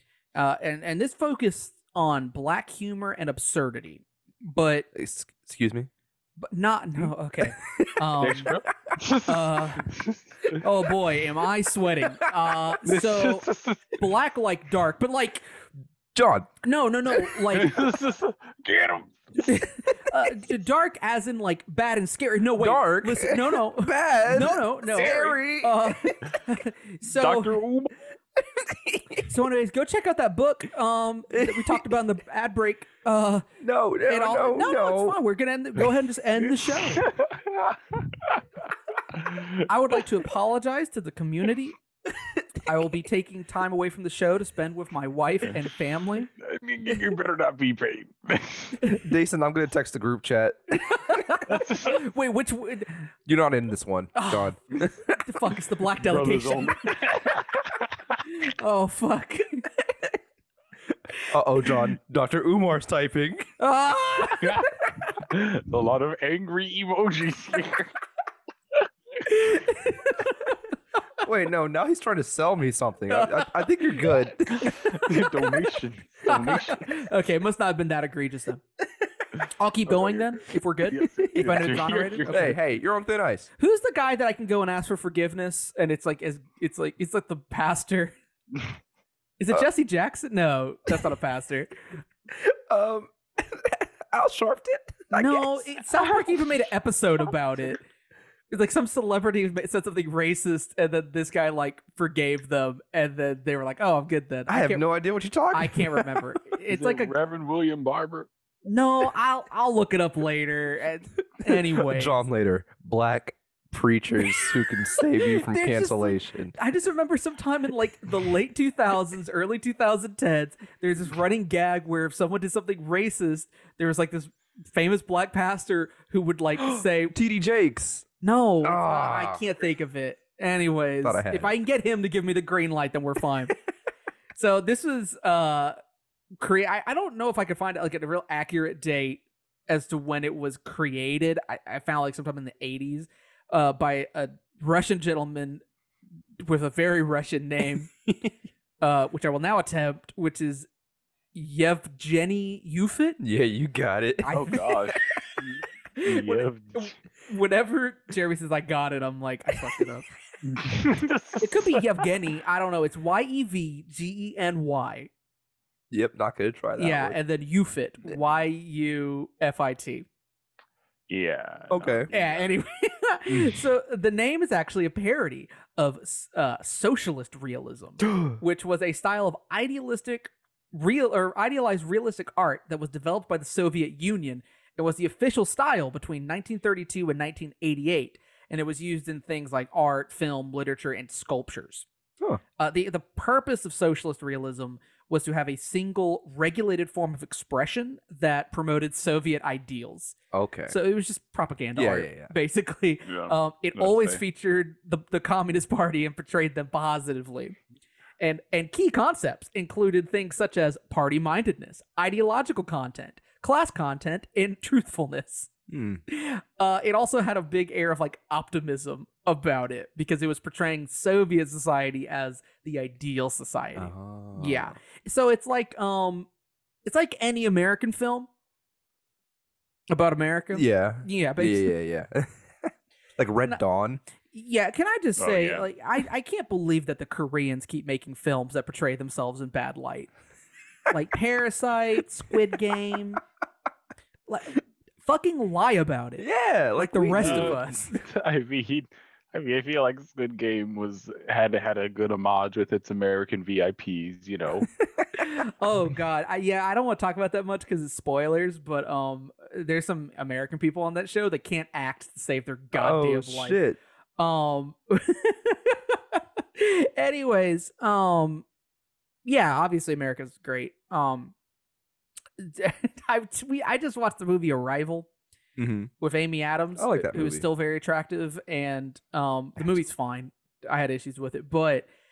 Uh, and, and this focused on black humor and absurdity, but, Ex- Excuse me. but not, Hmm? no, okay. Um, Next script. uh, oh boy, am I sweating. Uh, so black like dark, but like, John. no, no, no, like get him. uh, d- dark as in like bad and scary. No, wait. Dark? Listen, no, no. Bad. No, no, no. Scary. Uh, so, Doctor Oom. so anyways, go check out that book um that we talked about in the ad break. Uh, no, no, and all, "Oh, no, no, no. it's fine. We're gonna end. The, go ahead and just end the show. I would like to apologize to the community. I will be taking time away from the show to spend with my wife and family. I mean, you- you better not be paid. Jason, I'm gonna text the group chat. Wait, which one- You're not in this one, Oh, John. the fuck is the black Brothers delegation? only. Oh fuck. Uh oh, John. Doctor Umar's typing. Ah! A lot of angry emojis here. Wait, no. Now he's trying to sell me something. I, I, I think you're good. donation, donation. okay, it must not have been that egregious then. I'll keep Okay, going you're- then if we're good. Yes, yes, I you're- exonerated? you're- Hey, hey, you're on thin ice. Who's the guy that I can go and ask for forgiveness? And it's like, is it's like it's like the pastor. Is it Uh, Jesse Jackson? No, that's not a pastor. Um, Al Sharpton. I no, guess. it sounds like you even made an episode about it. It's like some celebrity ma- said something racist, and then this guy like forgave them, and then they were like, "Oh, I'm good then." I have can't- no idea what you're talking. I can't remember. Is It's it like a Reverend William Barber. no. I'll I'll look it up later. And anyway, John later. Black preachers who can save you from They're just- cancellation. I just remember sometime in like the late 2000s, early 2010s, there's this running gag where if someone did something racist, there was like this famous black pastor who would like say, TD Jakes. No, it's not- I Ah. can't think of it. Anyways, Thought I had if it. I can get him to give me the green light, then we're fine. so this was uh create. I, I don't know if I could find like a real accurate date as to when it was created. I, I found like sometime in the eighties, uh, by a Russian gentleman with a very Russian name, uh, which I will now attempt, which is Yevgeny Ufit. Yeah, you got it. I- Oh gosh. When- Whenever Jeremy says I got it, I'm like I fucked it up. It could be Yevgeny. I don't know. It's Y E V G E N Y. yep, not gonna try that. Yeah, one. and then Ufit. Y U F I T. Yeah. no. Okay. Yeah, anyway. so the name is actually a parody of uh, socialist realism, which was a style of idealistic, real or idealized realistic art that was developed by the Soviet Union and was the official style between 1932 and 1988. And it was used in things like art, film, literature, and sculptures. Huh. Uh, the the purpose of socialist realism was to have a single regulated form of expression that promoted Soviet ideals. Okay. So it was just propaganda Yeah, art, yeah, yeah. basically. Yeah. Oh, Um, it that's always fair. featured the, the Communist Party and portrayed them positively. And, and key concepts included things such as party mindedness, ideological content, class content, and truthfulness. Hmm. Uh, it also had a big air of like optimism about it because it was portraying Soviet eh, society as the ideal society. Oh. Yeah. So it's like um it's like any American film about America. Yeah. Yeah, Yeah, but it's- yeah, yeah. like Red No. Dawn. yeah, can I just Oh, say yeah. like I, I can't believe that the Koreans keep making films that portray themselves in bad light. like Parasite, Squid Game. Like fucking lie about it. Yeah, Like the rest Uh, of us. I mean, I mean, I feel like Squid Game was had had a good homage with its American VIPs. You know, oh god I, yeah i don't want to talk about that much because it's spoilers but um there's some american people on that show that can't act to save their goddamn oh, life shit. um anyways um yeah obviously america's great um I, we, I just watched the movie arrival hmm with amy adams I like that who is movie. still very attractive and um the movie's fine i had issues with it but